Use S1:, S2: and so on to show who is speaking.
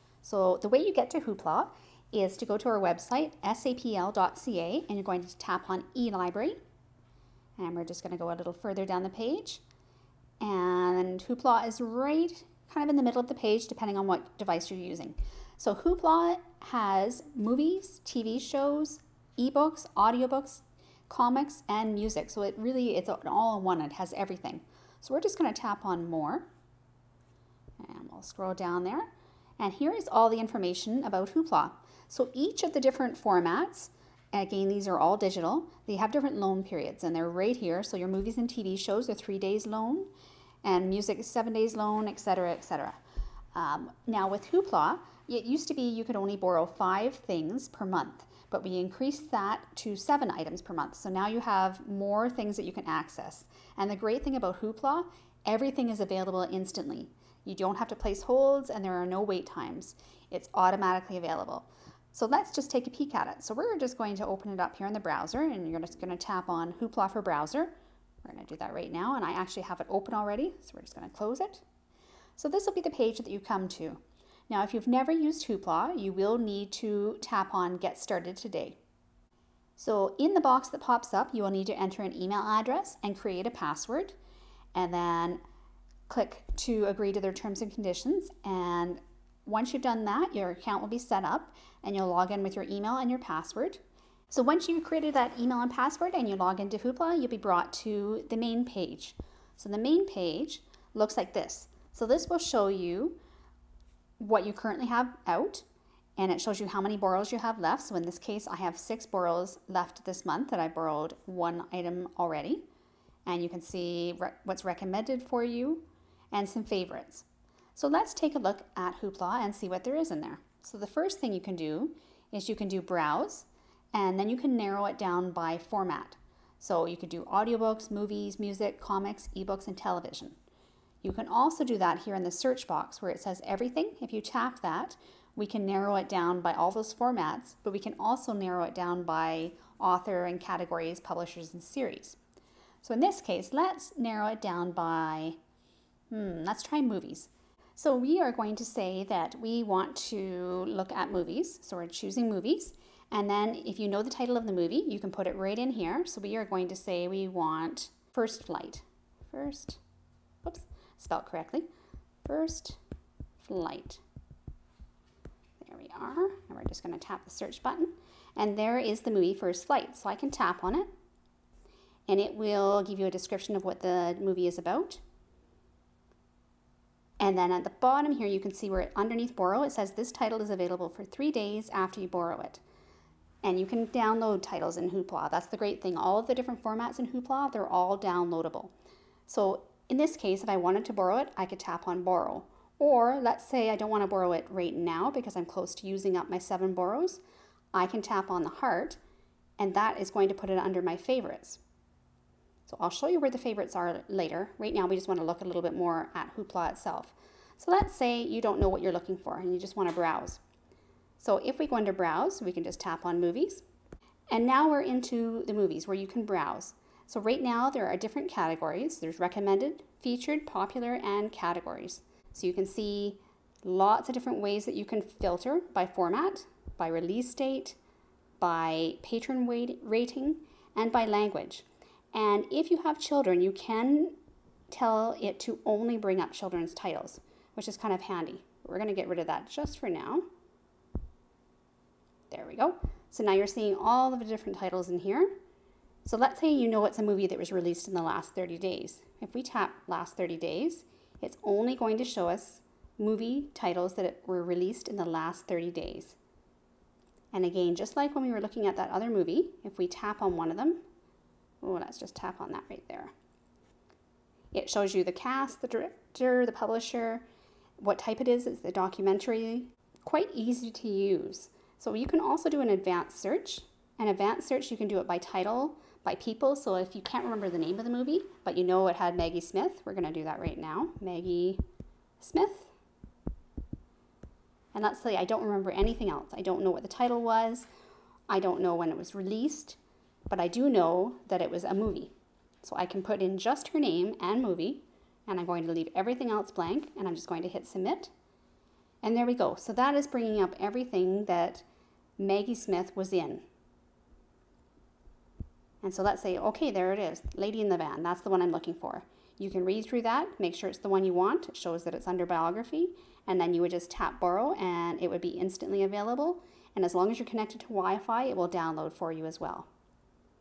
S1: So the way you get to Hoopla is to go to our website, sapl.ca, and you're going to tap on e-library. And we're just going to go a little further down the page. And Hoopla is right kind of in the middle of the page depending on what device you're using. So Hoopla has movies, TV shows, ebooks, audiobooks, comics, and music. So it really, it's all in one. It has everything. So we're just going to tap on more. And we'll scroll down there. And here is all the information about Hoopla. So each of the different formats, again, these are all digital, they have different loan periods and they're right here. So your movies and TV shows are three days loan and music is seven days loan, etc., etc. Um, now with Hoopla, it used to be you could only borrow five things per month but we increased that to seven items per month. So now you have more things that you can access. And the great thing about Hoopla, everything is available instantly. You don't have to place holds and there are no wait times. It's automatically available. So let's just take a peek at it. So we're just going to open it up here in the browser and you're just going to tap on Hoopla for browser. We're going to do that right now and I actually have it open already. So we're just going to close it. So this will be the page that you come to. Now, if you've never used Hoopla, you will need to tap on Get Started Today. So in the box that pops up, you will need to enter an email address and create a password, and then click to agree to their terms and conditions. And once you've done that, your account will be set up and you'll log in with your email and your password. So once you've created that email and password and you log into Hoopla, you'll be brought to the main page. So the main page looks like this. So this will show you what you currently have out and it shows you how many borrows you have left. So in this case, I have six borrows left this month that I borrowed one item already. And you can see re what's recommended for you and some favorites. So let's take a look at Hoopla and see what there is in there. So the first thing you can do is you can do browse and then you can narrow it down by format. So you could do audiobooks, movies, music, comics, ebooks, and television. You can also do that here in the search box where it says everything. If you tap that, we can narrow it down by all those formats, but we can also narrow it down by author and categories, publishers, and series. So in this case, let's narrow it down by, hmm, let's try movies. So we are going to say that we want to look at movies. So we're choosing movies. And then if you know the title of the movie, you can put it right in here. So we are going to say we want First Flight. First, whoops, spelled correctly. First flight. There we are. And we're just going to tap the search button. And there is the movie First Flight. So I can tap on it. And it will give you a description of what the movie is about. And then at the bottom here, you can see where underneath borrow, it says this title is available for three days after you borrow it. And you can download titles in Hoopla. That's the great thing. All of the different formats in Hoopla, they're all downloadable. So in this case, if I wanted to borrow it, I could tap on borrow. Or let's say I don't want to borrow it right now because I'm close to using up my seven borrows. I can tap on the heart and that is going to put it under my favorites. So I'll show you where the favorites are later. Right now we just want to look a little bit more at Hoopla itself. So let's say you don't know what you're looking for and you just want to browse. So if we go into browse, we can just tap on movies. And now we're into the movies where you can browse. So right now there are different categories. There's recommended, featured, popular, and categories. So you can see lots of different ways that you can filter by format, by release date, by patron rating, and by language. And if you have children, you can tell it to only bring up children's titles, which is kind of handy. We're going to get rid of that just for now. There we go. So now you're seeing all of the different titles in here. So let's say you know it's a movie that was released in the last 30 days. If we tap last 30 days, it's only going to show us movie titles that were released in the last 30 days. And again, just like when we were looking at that other movie, if we tap on one of them, oh, let's just tap on that right there. It shows you the cast, the director, the publisher, what type it is, it's a documentary, quite easy to use. So you can also do an advanced search. An advanced search, you can do it by title, by people. So if you can't remember the name of the movie, but you know it had Maggie Smith, we're going to do that right now. Maggie Smith. And let's say I don't remember anything else. I don't know what the title was. I don't know when it was released, but I do know that it was a movie. So I can put in just her name and movie, and I'm going to leave everything else blank, and I'm just going to hit submit. And there we go. So that is bringing up everything that Maggie Smith was in. And so let's say, okay, there it is, Lady in the Van. That's the one I'm looking for. You can read through that, make sure it's the one you want. It shows that it's under biography. And then you would just tap borrow and it would be instantly available. And as long as you're connected to Wi-Fi, it will download for you as well.